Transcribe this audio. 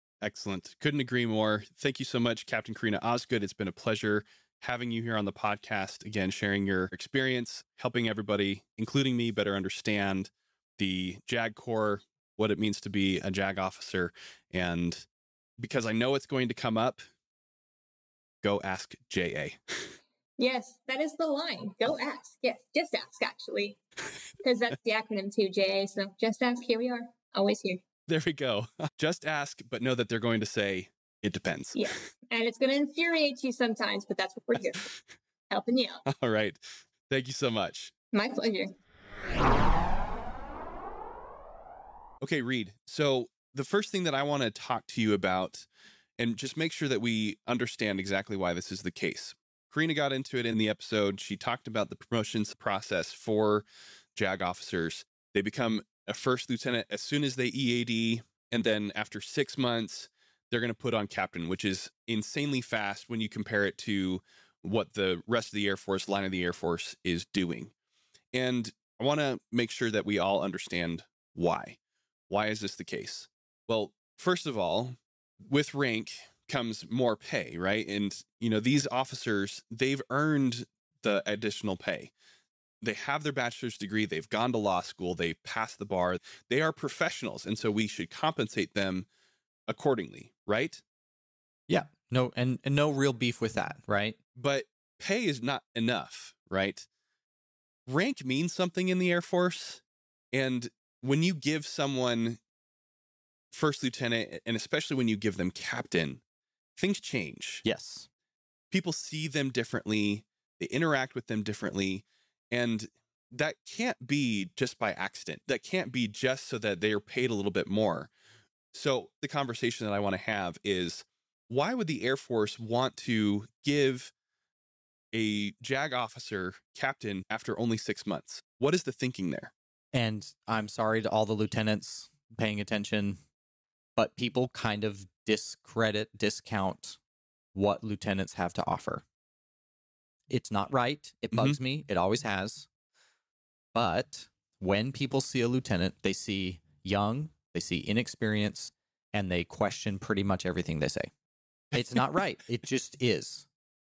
Excellent. Couldn't agree more. Thank you so much, Captain Karina Osgood. It's been a pleasure having you here on the podcast. Again, sharing your experience, helping everybody, including me, better understand the JAG Corps, what it means to be a JAG officer. And because I know it's going to come up, go ask JA. Yes, that is the line. Go ask. Yes, just ask, actually, because that's the acronym too, JA. So just ask. Here we are, always here. There we go. Just ask, but know that they're going to say, it depends. Yeah. And it's going to infuriate you sometimes, but that's what we're here for, helping you out. All right. Thank you so much. My pleasure. Okay, Reed. So the first thing that I want to talk to you about, and just make sure that we understand exactly why this is the case. Karina got into it in the episode. She talked about the promotions process for JAG officers. They become a first lieutenant as soon as they EAD, and then after six months, they're going to put on captain, which is insanely fast when you compare it to what the rest of the Air Force, line of the Air Force, is doing. And I want to make sure that we all understand why. Why is this the case? Well, first of all, with rank comes more pay, right? And, you know, these officers, they've earned the additional pay. They have their bachelor's degree, they've gone to law school, they passed the bar, they are professionals. And so we should compensate them accordingly, right? Yeah. No, and, and no real beef with that, right? But pay is not enough, right? Rank means something in the Air Force. And when you give someone first lieutenant, and especially when you give them captain, things change. Yes. People see them differently, they interact with them differently. And that can't be just by accident. That can't be just so that they are paid a little bit more. So the conversation that I want to have is why would the Air Force want to give a JAG officer captain after only six months? What is the thinking there? And I'm sorry to all the lieutenants paying attention, but people kind of discredit, discount what lieutenants have to offer. It's not right. It Mhm. bugs me. It always has. But when people see a lieutenant, they see young, they see inexperience, and they question pretty much everything they say. It's not right. It just is.